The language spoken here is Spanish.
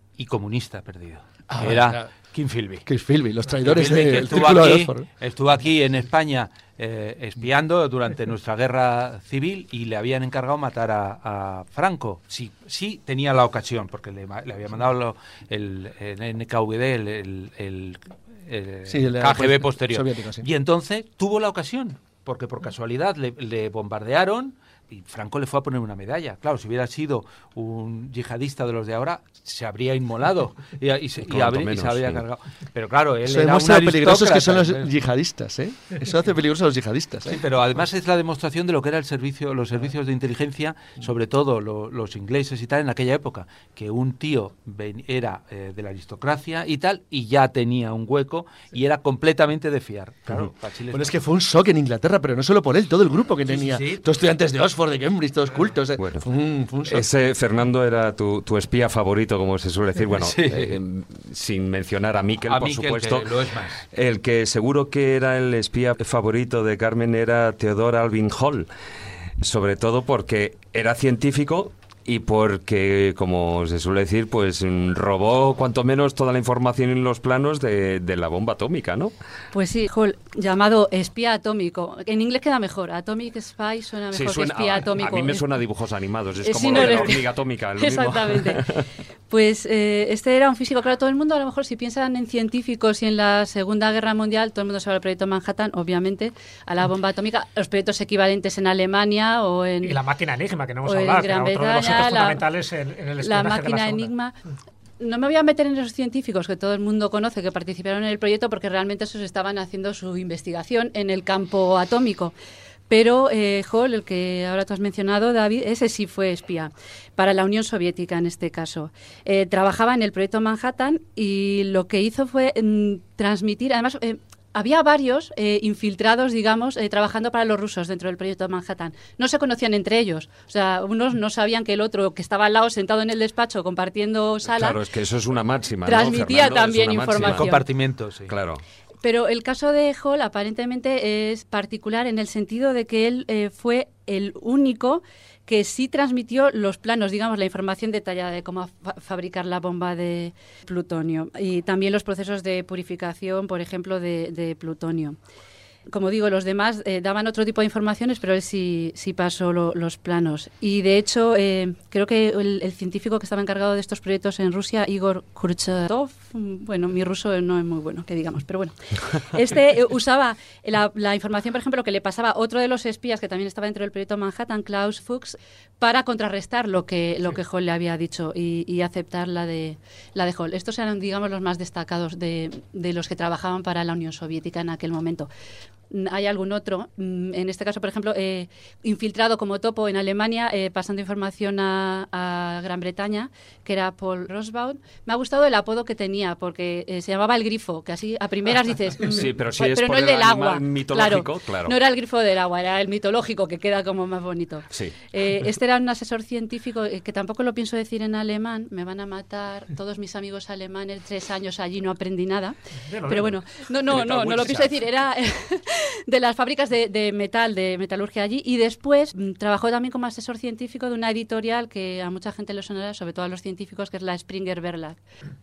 y comunista perdido. Ah, era claro. Kim Philby. Chris Philby, los traidores Philby, que del estuvo Círculo aquí, estuvo aquí en España eh, espiando durante nuestra guerra civil y le habían encargado matar a, a Franco. Sí, sí tenía la ocasión, porque le, había mandado lo- el, el NKVD, el, Sí, KGB posterior. sí. Y entonces tuvo la ocasión, porque por casualidad le, le bombardearon y Franco le fue a poner una medalla. Claro, si hubiera sido un yihadista de los de ahora, se habría inmolado y, y se, y habría- y menos, se habría sí. cargado. Pero claro, él Eso era demuestra lo peligrosos que son los aristócrata, yihadistas, ¿eh? Eso hace peligrosos a los yihadistas, ¿eh? Sí, pero además es la demostración de lo que era el servicio, los servicios de inteligencia, sobre todo lo- los ingleses y tal en aquella época, que un tío ven- era eh, de la aristocracia y tal y ya tenía un hueco y era completamente de fiar. Claro, para Chile Bueno, es que fue un shock en Inglaterra, pero no solo por él, todo el grupo que Sí, sí, tenía. sí. Todos estudiantes de Oxford, de Cambridge, todos cultos. eh. Bueno. fue un, fue un shock. Ese Fernando era tu, tu espía favorito, como se suele decir. Bueno, Sí. eh, sin mencionar a Miquel, A por Miquel, supuesto. que lo es más. El que seguro que era el espía favorito de Carmen era Theodore Alvin Hall. Sobre todo porque era científico y porque, como se suele decir, pues mm, robó cuanto menos toda la información en los planos de, de la bomba atómica, ¿no? Pues sí, Hall, llamado espía atómico. En inglés queda mejor. Atomic Spy suena mejor Sí, suena- que espía a, atómico. a mí me suena a dibujos animados, es como sí, lo no, de la eres- hormiga atómica. Exactamente. Pues eh, este era un físico. Claro, todo el mundo, a lo mejor, si piensan en científicos y en la Segunda Guerra Mundial, todo el mundo sabe el proyecto Manhattan, obviamente, a la bomba atómica, los proyectos equivalentes en Alemania o en. Y la máquina Enigma, que no hemos hablado, que era otro de los la- fundamentales en, en el la de máquina. Enigma. No me voy a meter en esos científicos que todo el mundo conoce que participaron en el proyecto porque realmente esos estaban haciendo su investigación en el campo atómico. Pero eh, Hall, el que ahora tú has mencionado, David, ese sí fue espía, para la Unión Soviética en este caso. Eh, trabajaba en el proyecto Manhattan y lo que hizo fue mm, transmitir, además, eh, había varios eh, infiltrados, digamos, eh, trabajando para los rusos dentro del proyecto Manhattan. No se conocían entre ellos. O sea, unos no sabían que el otro, que estaba al lado, sentado en el despacho, compartiendo sala, Claro, es que eso es una máxima. ¿no, Transmitía también información. Compartimientos, sí. Claro. Pero el caso de Hall aparentemente es particular en el sentido de que él eh, fue el único que sí transmitió los planos, digamos, la información detallada de cómo fa- fabricar la bomba de plutonio y también los procesos de purificación, por ejemplo, de, de plutonio. Como digo, los demás eh, daban otro tipo de informaciones, pero él sí, sí pasó lo- los planos. Y de hecho, eh, creo que el, el científico que estaba encargado de estos proyectos en Rusia, Igor Kurchatov, mm, bueno, mi ruso no es muy bueno, que digamos, pero bueno, este eh, usaba la, la información, por ejemplo, que le pasaba otro de los espías que también estaba dentro del proyecto Manhattan, Klaus Fuchs, para contrarrestar lo que, lo que Hall le había dicho y, y aceptar la de, la de Hall. Estos eran, digamos, los más destacados de, de los que trabajaban para la Unión Soviética en aquel momento. Mm, Hay algún otro, mm, en este caso, por ejemplo, eh, infiltrado como topo en Alemania, eh, pasando información a, a Gran Bretaña, que era Paul Rosbaud. Me ha gustado el apodo que tenía, porque eh, se llamaba el grifo, que así a primeras dices... mm, Sí, pero si pues- es pero por no el el del agua. mitológico, claro. No era el grifo del agua, era el mitológico, que queda como más bonito. Sí. Eh, este era un asesor científico eh, que tampoco lo pienso decir en alemán, me van a matar todos mis amigos alemanes, tres años allí no aprendí nada. Pero bueno, no, no, no, no lo pienso decir, era de las fábricas de, metal, de metalurgia allí, y después mm, trabajó también como asesor científico de una editorial que a mucha gente le sonará, sobre todo a los científicos, que es la Springer Verlag.